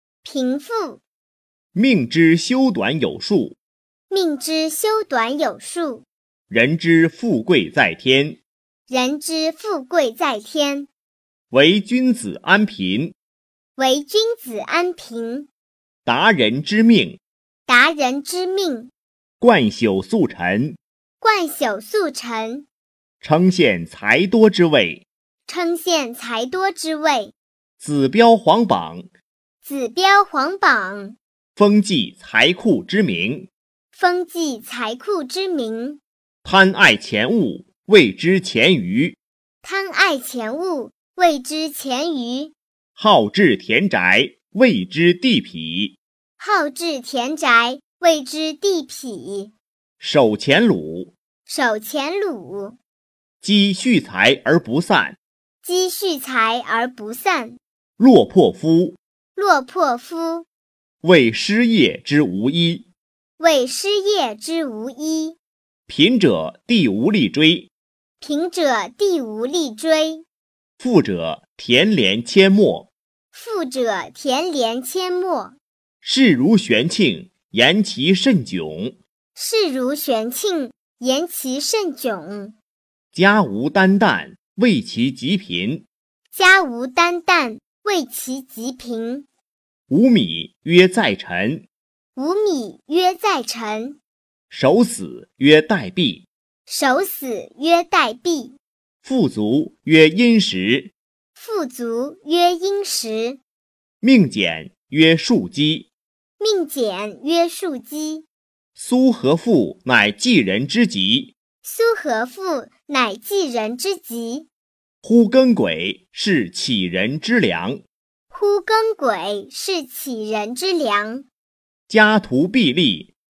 贫富，命之修短有数，命之修短有数，人之富贵在天。人之富贵在天。唯君子安贫，唯君子安贫，达人之命，达人之命，贯朽速成，贯朽速成，称羡财多之位。称羡财多之位。紫标黄榜，紫标黄榜，风纪财库之名。风纪财库之名。贪爱钱物，谓之钱愚；贪爱钱物，谓之钱愚；好置田宅，谓之地痞；好置田宅，谓之地痞；守钱鲁，守钱鲁，积蓄财而不散；积蓄财而不散；落魄夫，落魄夫，谓失业之无依；谓失业之无依；贫者地无力追，贫者地无力追，富者田连阡陌。富者田连阡陌。世如玄罄，言其甚窘；世如玄罄，言其甚窘。家无担担，谓其极贫。家无担担，谓其极贫。无米曰在陈，无米曰在陈，守死曰待毙。守死曰待毙。富足曰殷实，富足曰殷实，命简曰庶几。命简曰庶几。苏和富乃济人之极，苏和富乃济人之极，呼耕轨是乞人之粮。呼耕轨是乞人之粮。家徒壁立，